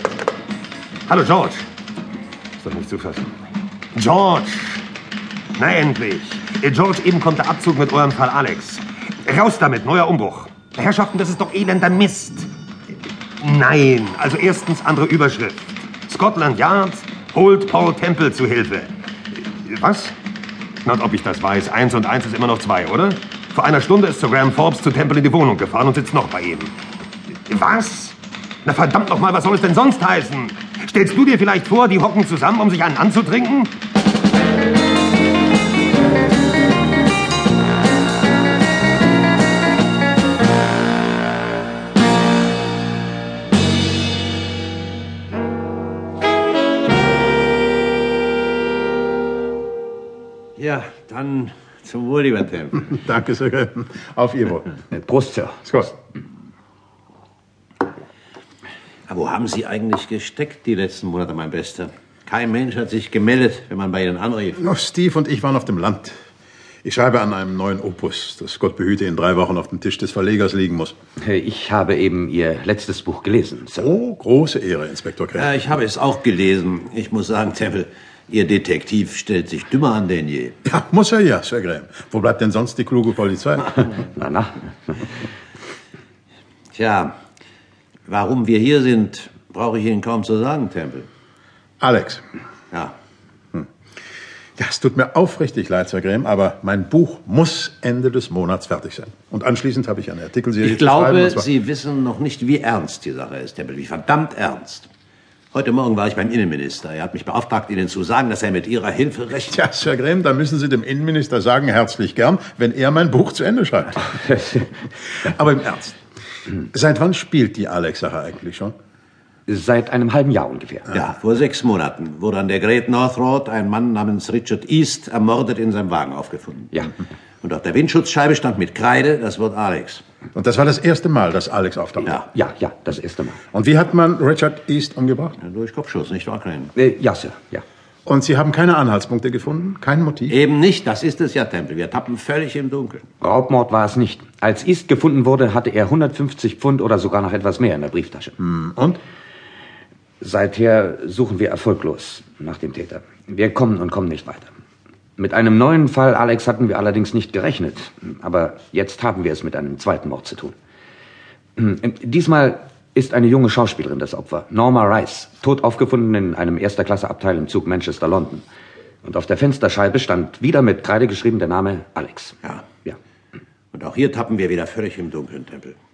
Hallo, George. Ist doch nicht zu fassen. George! Na endlich. Äh, George, eben kommt der Abzug mit eurem Fall Alex. Raus damit, neuer Umbruch. Herrschaften, das ist doch elender Mist. Nein, also erstens andere Überschrift. Scotland Yard holt Paul Temple zu Hilfe. Was? Na, und ob ich das weiß. Eins und eins ist immer noch zwei, oder? Vor einer Stunde ist Sir Graham Forbes zu Temple in die Wohnung gefahren und sitzt noch bei ihm. Was? Na verdammt nochmal, was soll es denn sonst heißen? Stellst du dir vielleicht vor, die hocken zusammen, um sich einen anzutrinken? Ja, dann zum Wohl, lieber Tim. Danke, Sir. Auf Ihr Wohl. Prost, Sir. Scott. Aber wo haben Sie eigentlich gesteckt die letzten Monate, mein Bester? Kein Mensch hat sich gemeldet, wenn man bei Ihnen anrief. Oh, Steve und ich waren auf dem Land. Ich schreibe an einem neuen Opus, das Gott behüte in drei Wochen auf dem Tisch des Verlegers liegen muss. Ich habe eben Ihr letztes Buch gelesen, Sir. Oh, große Ehre, Inspektor Krenn. Ja, ich habe es auch gelesen. Ich muss sagen, Temple, Ihr Detektiv stellt sich dümmer an denn je. Ja, muss er ja, Sir Graham. Wo bleibt denn sonst die kluge Polizei? Na, na. Tja, warum wir hier sind, brauche ich Ihnen kaum zu sagen, Temple. Alex, Ja, ja, es tut mir aufrichtig leid, Sir Graham, aber mein Buch muss Ende des Monats fertig sein. Und anschließend habe ich eine Artikelserie Ich zu schreiben, glaube, und zwar- Sie wissen noch nicht, wie ernst die Sache ist, Temple, wie verdammt ernst. Heute Morgen war ich beim Innenminister. Er hat mich beauftragt, Ihnen zu sagen, dass er mit Ihrer Hilfe recht Tja, Sir Graham, da müssen Sie dem Innenminister sagen, herzlich gern, wenn er mein Buch zu Ende schreibt. Aber im Ernst, seit wann spielt die Alex-Sache eigentlich schon? Seit einem halben Jahr ungefähr. Ja, vor sechs Monaten wurde an der Great North Road ein Mann namens Richard East ermordet in seinem Wagen aufgefunden. Ja. Und auf der Windschutzscheibe stand mit Kreide das Wort Alex. Und das war das erste Mal, dass Alex auftauchte. Ja, Ja, ja, das erste Mal. Und wie hat man Richard East umgebracht? durch Kopfschuss, nicht wahr, Crane? Äh, Ja, Sir, ja. Und Sie haben keine Anhaltspunkte gefunden? Kein Motiv? Eben nicht, das ist es ja, Tempel. Wir tappen völlig im Dunkeln. Raubmord war es nicht. Als East gefunden wurde, hatte er 150 Pfund oder sogar noch etwas mehr in der Brieftasche. Und? Seither suchen wir erfolglos nach dem Täter. Wir kommen und kommen nicht weiter. Mit einem neuen Fall, Alex, hatten wir allerdings nicht gerechnet. Aber jetzt haben wir es mit einem zweiten Mord zu tun. Hm, Diesmal ist eine junge Schauspielerin das Opfer, Norma Rice, tot aufgefunden in einem Erster-Klasse-Abteil im Zug Manchester, London. Und auf der Fensterscheibe stand wieder mit Kreide geschrieben der Name Alex. Ja. Ja. Und auch hier tappen wir wieder völlig im Dunkeln, Tempel.